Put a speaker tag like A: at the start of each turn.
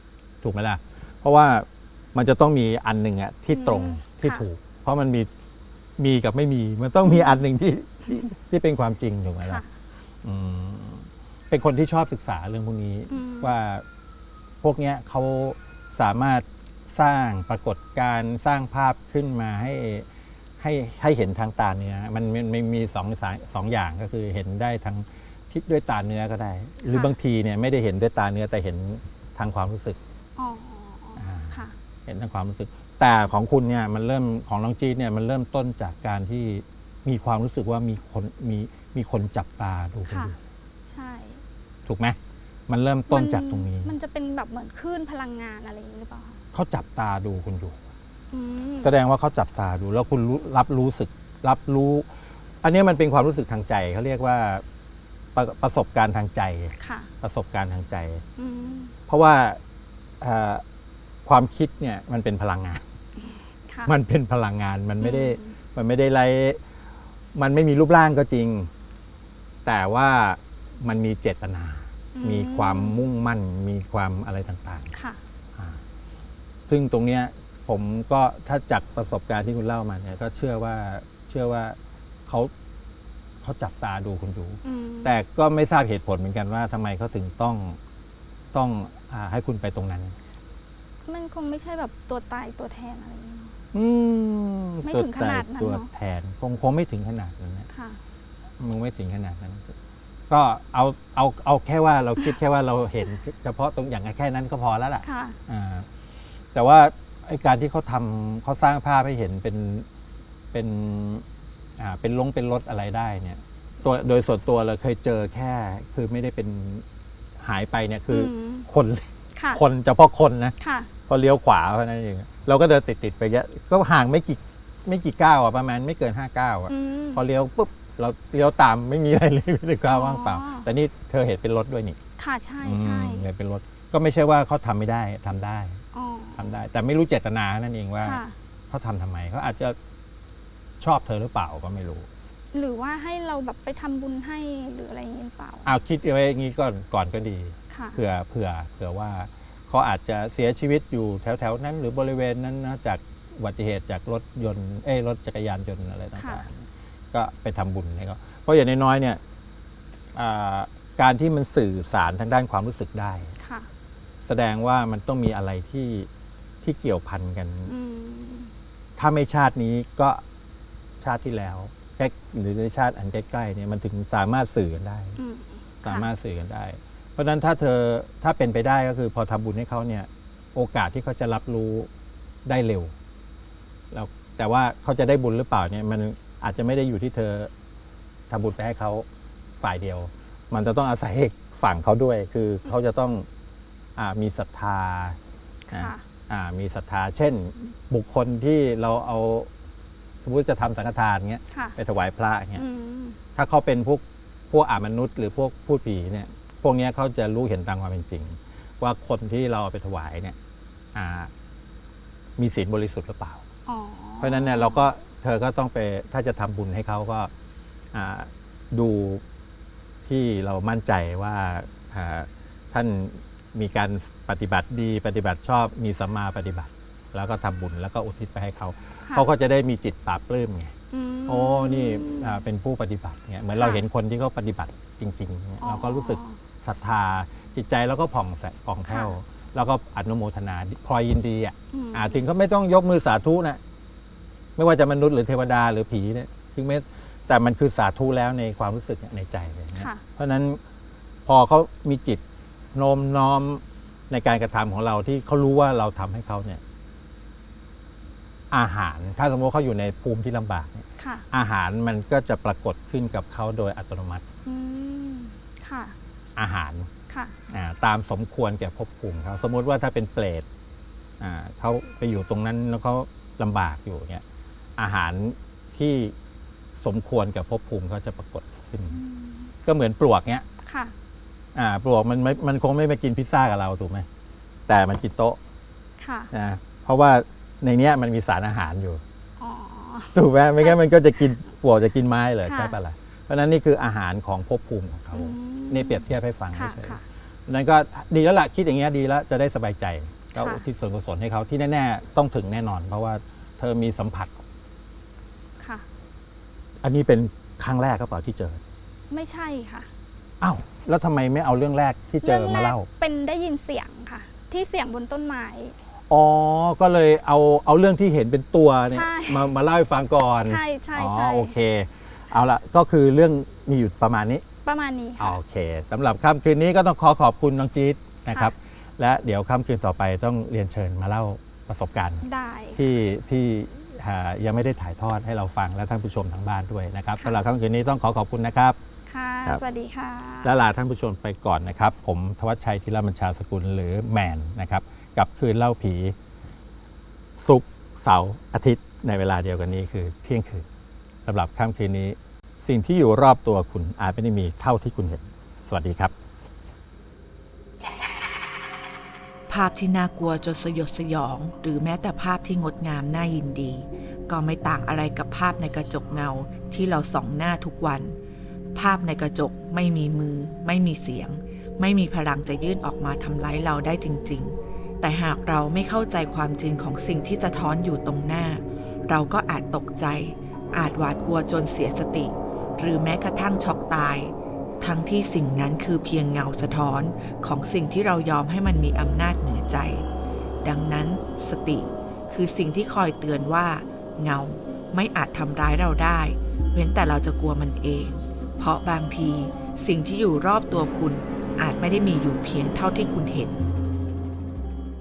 A: ถูกไหมล่ะ เพราะว่ามันจะต้องมีอันหนึ่งอะที่ตรง
B: อืม
A: ที่
B: ค่ะ
A: ถูก เพราะมันมีมีกับไม่มี มันต้องมีอันหนึ่งที่ที่ที่เป็นความจริงถูกไหมล่ะ
B: ค่ะ
A: อืมเป็นคนที่ชอบศึกษาเรื่องพวกนี้
B: อืม
A: ว่าพวกเนี้ยเขาสามารถสร้างปรากฏการณ์สร้างภาพขึ้นมาให้ให้ให้เห็นทางตาเนื้อมันมันมันมีสองสายสองอย่างก็คือเห็นได้ทั้ง คิดด้วยตาเนื้อก็ได้ หรือบางทีเนี่ยไม่ได้เห็นด้วยตาเนื้อแต่เห็นทางความรู้สึก
B: อ๋อ
A: อ่า
B: ค่ะ
A: เห็นทางความรู้สึก แต่ของคุณเนี่ยมันเริ่มของน้องจีดเนี่ยมันเริ่มต้นจากการที่มีความรู้สึกว่ามีคนมีมีคนจับตาดูคุณ
B: ค่ะ
A: อยู่
B: ใช่
A: ถูกไหมมันเริ่มต้นจากตรงนี้
B: มันจะเป็นแบบเหมือนคลื่นพลังงานอะไรอย่างนี้หรือเปล่าคะ
A: เขาจับตาดูคุณอยู่
B: อืม
A: แสดงว่าเขาจับตาดูแล้วคุณรู้รับรู้สึก รับรู้ อันเนี้ยมันเป็นความรู้สึกทางใจเขาเรียกว่า ประประสบการณ์ทางใจ
B: ค่ะ
A: ประสบการณ์ทางใจ
B: อืม
A: เพราะว่าเอ่อความคิดเนี่ยมันเป็นพลังงาน
B: ค่ะ
A: มันเป็นพลังงานมันไม่ได้
B: อื
A: มันไม่ได้ไรมันไม่มีรูปร่างก็จริง แต่ว่ามันมีเจตนา
B: อื
A: มีความมุ่งมั่น มีความอะไรต่าง
B: ค่ะ
A: ๆอ่าซึ่งตรงเนี้ยผมก็ถ้าจากประสบการณ์ที่คุณเล่ามาเนี่ยก็เชื่อว่าเชื่อว่าเขา เขาจับตาดูคุณอยู่
B: อืม
A: แต่ก็ไม่ทราบเหตุผลเหมือนกันว่าทำไมเขาถึงต้องต้องอาให้คุณไปตรงนั้น
B: มันคงไม่ใช่แบบตัวตายตัวแทนอะไรอย่างนี้เนอะ
A: อืม
B: ไม่ถึงขนาดนั้น
A: ตัว
B: เนอะ
A: แทนคงคงไม่ถึงขนาดนั้นนะ
B: ค่ะ
A: มึงไม่ถึงขนาดนั้น ก็เอาเอาเอาแค่ว่าเราคิดแค่ว่าเราเห็นเฉพาะตรงอย่างแค่นั้นก็พอแล้วล่ะ
B: ค่ะ
A: อ่าแต่ว่าไอการที่เขาทำเขาสร้างภาพให้เห็นเป็นเป็น อ่าเป็นลงเป็นรถอะไรได้เนี่ยตัวโดยส่วนตัวเราเคยเจอแค่ คือไม่ได้เป็นหายไปเนี่ยคืออ
B: ม
A: คน
B: ค่ะ
A: คนเฉพาะคนนะ
B: ค่ะ
A: พอเลี้ยวขวาเพราะนั้นเองเราก็เดินติดติดๆไปเยอะก็ห่างไม่กี่ไม่กี่ก้าวอะประมาณไม่เกินห้าก้าวอะ
B: อืม
A: พอเลี้ยวปุ๊บเราเลี้ยวตามไม่มีอะไรเลยไม่ได้ก้าวว่างเปล่า
B: อ๋อ
A: แต่นี่เธอเห็นเป็นรถด้วยนี่
B: ค่ะใช่ใช่
A: อืมเห็นเป็นรถก็ไม่ใช่ว่าเขาทำไม่ได้ทำได้
B: อ๋อ
A: ทำได้ แต่ไม่รู้เจตนานั่นเองว่า
B: ค่ะ
A: เขาทำทำไมเขาอาจจะ ชอบเธอหรือเปล่าก็ไม่รู้
B: หรือว่าให้เราแบบไปทำบุญให้หรืออะไรอย่างนี้หรือเปล่า
A: เอาคิดไว้อย่างนี้ก่อนก่อนก็ดี
B: ค่ะ
A: เผื่อเผื่อเผื่อว่าเขาอาจจะเสียชีวิตอยู่แถวแถวๆนั้นหรือบริเวณนั้นนะจากอุบัติเหตุจากรถยนต์เอ้ยรถจักรยานยนต์อะไรต่างๆก็ไปทำบุญให้เขาเพราะอย่างน้อยๆเนี่ยอ่าการที่มันสื่อสารทางด้านความรู้สึกได้
B: ค่ะ
A: แสดงว่ามันต้องมีอะไรที่ที่เกี่ยวพันกัน
B: อืม
A: ถ้าไม่ชาตินี้ก็ ชาติที่แล้วใกล้หรือในชาติอันใกล้ๆเนี่ยมันถึงสามารถสื่อกันได้
B: อืม
A: สามารถสื่อกันได้ เพราะฉะนั้นถ้าเธอถ้าเป็นไปได้ก็คือพอทำบุญให้เขาเนี่ยโอกาสที่เขาจะรับรู้ได้เร็วแล้วแต่ว่าเขาจะได้บุญหรือเปล่าเนี่ยมันอาจจะไม่ได้อยู่ที่เธอทำบุญไปให้เขาฝ่ายเดียว มันจะต้องอาศัยฝั่งเขาด้วยคือเขาจะต้องอามีศรัทธา
B: ค่ะ
A: อ่าอ่ามีศรัทธาเช่น บุคคลที่เราเอา สมมติจะทำสังฆทานเงี้ย
B: ค่ะ
A: ไปถวายพระเงี้ย
B: อืม
A: ถ้าเขาเป็นพวกพวกอามนุษย์ หรือพวกพูดผีเนี่ยพวกเนี้ยเขาจะรู้เห็นตามความเป็นจริง ว่าคนที่เราเอาไปถวายเนี่ยอ่ามีศีลบริสุทธิ์หรือเปล่า
B: อ๋อ
A: เพราะฉะนั้นเนี่ยเราก็เธอก็ต้องไปถ้าจะทำบุญให้เขาก็อ่าดูที่เรามั่นใจว่าอ่าท่านมีการปฏิบัติดี ปฏิบัติชอบมีสัมมาปฏิบัติ แล้วก็ทำบุญแล้วก็อุทิศไปให้เขา
B: ค่ะ
A: เขาก็จะได้มีจิตปราบปลื้มไง
B: ม
A: โอ้นี่อ่าเป็นผู้ปฏิบัติเนี่ยเหมือน
B: ค่ะ
A: เราเห็นคนที่เขาปฏิบัติจริงๆเนี่ย
B: อ๋อ
A: เราก็รู้สึกศรัทธาจิตใจเราก็ผ่องใสผ่องแผ้ว
B: ค่ะ
A: แล้วก็อนุโมทนาพลอยยินดีอะ
B: อืม
A: อ่าถึงเขาไม่ต้องยกมือสาธุนะไม่ว่าจะมนุษย์หรือเทวดาหรือผีเนี่ยถึงแม้แต่มันคือสาธุแล้วในความรู้สึกในใจเลยนะ
B: ค่ะ
A: เพราะฉะนั้นพอเขามีจิตโน้มน้อมในการกระทำของเราที่เขารู้ว่าเราทำให้เขาเนี่ย อาหาร ถ้าสมมติเขาอยู่ในภูมิที่ลำบากเนี่ย
B: ค่ะ
A: อาหารมันก็จะปรากฏขึ้นกับเขาโดยอัตโนมัติ
B: อืมค่ะ
A: อาหาร
B: ค่ะ
A: อ่าตามสมควรแก่ภพภูมิเขาสมมุติว่าถ้าเป็นเปรตอ่าเขาไปอยู่ตรงนั้นแล้วเขาลำบากอยู่เนี่ยอาหารที่สมควรแก่ภพภูมิเขาจะปรากฏขึ้น
B: อืม
A: ก็เหมือนปลวกเนี้ย
B: ค่ะ
A: อ่าปลวกมันไม่มันคงไม่มากินพิซซ่ากับเราถูกไหมแต่มันกินโต๊ะ
B: ค่ะ
A: นะเพราะว่า ในเนี้ยมันมีสารอาหารอยู่
B: อ๋อ
A: ถูกไหมไม่งั้นมันก็จะกินปลวกจะกินไม้เลย
B: ค่ะ
A: ใช่ปะล่ะเพราะฉะนั้นนี่คืออาหารของภพภูมิของเขา
B: อืม
A: นี่เปรียบเทียบให้ฟัง
B: ค่ะ
A: เฉยๆ
B: ค่ะ
A: นั้นก็ดีแล้วล่ะคิดอย่างเงี้ยดีแล้วจะได้สบายใจก็
B: ค่ะ
A: อุที่ส่วนกุศลให้เขาที่แน่ๆต้องถึงแน่นอน เพราะว่าเธอมีสัมผัส
B: ค่ะ
A: อันนี้เป็นครั้งแรกก็เปล่าที่เจอ
B: ไม่ใช่ค่ะ
A: อ้าวแล้วทำไมไม่เอาเรื่องแรกที่เจอมาเล่า
B: รื่องแรกเป็นได้ยินเสียงค่ะ ที่เสียงบนต้นไม้
A: อ๋อ ก็เลยเอาเอาเรื่องที่เห็นเป็นตัวเนี่ย
B: ใช่
A: มามาเล่าให้ฟังก่อน
B: ใช่ใช่
A: อ๋อ
B: ใช่
A: โอเค เอาละก็คือเรื่องมีอยู่ประมาณนี้
B: ประมาณนี้ค่ะ
A: โอเคสำหรับค่ำคืนนี้ก็ต้องขอขอบคุณน้องจี๊ดนะครับ และเดี๋ยวค่ำคืนต่อไปต้องเรียนเชิญมาเล่าประสบการณ์
B: ได้
A: ที่ที่อ่ายังไม่ได้ถ่ายทอดให้เราฟังและท่านผู้ชมทางบ้านด้วยนะครับ
B: ค่ะ
A: สำหรับค่ำคืนนี้ต้องขอขอบคุณนะครับ
B: ค่ะ
A: ครับ
B: สวัสดีค่ะ
A: และลาท่านผู้ชมไปก่อนนะครับ ผมทวัชชัยธีรบัญชาสกุลหรือแมนนะครับ กับคืนเล่าผีศุกเสาร์อาทิตย์ในเวลาเดียวกันนี้คือเที่ยงคืนสำหรับค่ำคืนนี้ สิ่งที่อยู่รอบตัวคุณอาจไม่ได้มีเท่าที่คุณเห็น สวัสดีครับ
C: ภาพที่น่ากลัวจนสยดสยอง หรือแม้แต่ภาพที่งดงามน่ายินดี ก็ไม่ต่างอะไรกับภาพในกระจกเงาที่เราส่องหน้าทุกวัน ภาพในกระจกไม่มีมือ ไม่มีเสียง ไม่มีพลังจะยื่นออกมาทำร้ายเราได้จริง ๆ แต่หากเราไม่เข้าใจความจริงของสิ่งที่สะท้อนอยู่ตรงหน้า เราก็อาจตกใจ อาจหวาดกลัวจนเสียสติ หรือแม้กระทั่งช็อกตาย ทั้งที่สิ่งนั้นคือเพียงเงาสะท้อนของสิ่งที่เรายอมให้มันมีอำนาจเหนือใจ ดังนั้นสติคือสิ่งที่คอยเตือนว่า เงาไม่อาจทำร้ายเราได้ เว้นแต่เราจะกลัวมันเอง เพราะบางทีสิ่งที่อยู่รอบตัวคุณอาจไม่ได้มีอยู่เพียงเท่าที่คุณเห็น